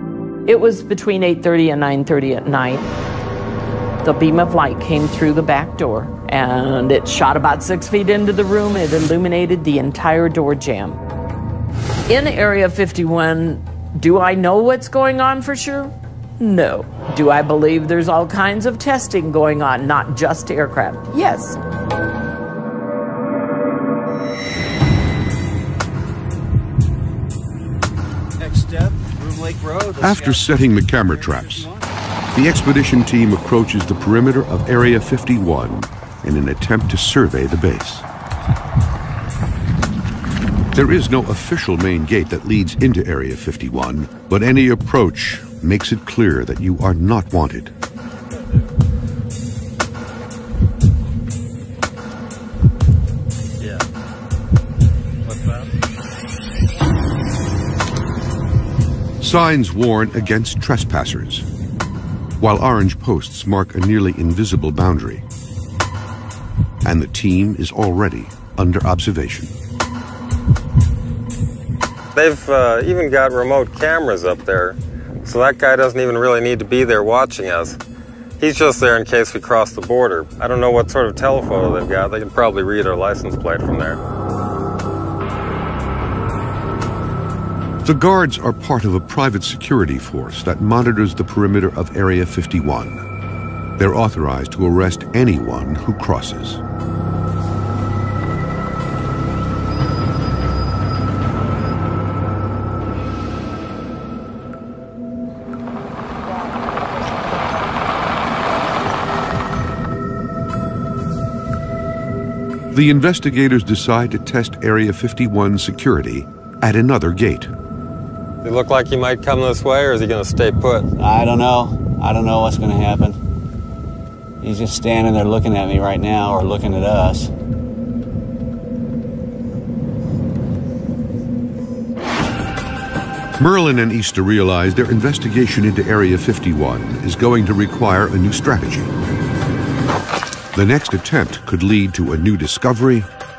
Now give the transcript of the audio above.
It was between 8:30 and 9:30 at night. The beam of light came through the back door and it shot about six feet into the room. It illuminated the entire door jamb. In Area 51, do I know what's going on for sure? No. Do I believe there's all kinds of testing going on, not just aircraft? Yes. After setting the camera traps, the expedition team approaches the perimeter of Area 51 in an attempt to survey the base. There is no official main gate that leads into Area 51, but any approach makes it clear that you are not wanted. Signs warn against trespassers, while orange posts mark a nearly invisible boundary. And the team is already under observation. They've uh, even got remote cameras up there, so that guy doesn't even really need to be there watching us. He's just there in case we cross the border. I don't know what sort of telephoto they've got. They can probably read our license plate from there. The guards are part of a private security force that monitors the perimeter of Area 51. They're authorized to arrest anyone who crosses. The investigators decide to test Area 51 security at another gate. Does he look like he might come this way, or is he going to stay put? I don't know. I don't know what's going to happen. He's just standing there looking at me right now, or looking at us. Merlin and Easter realize their investigation into Area 51 is going to require a new strategy. The next attempt could lead to a new discovery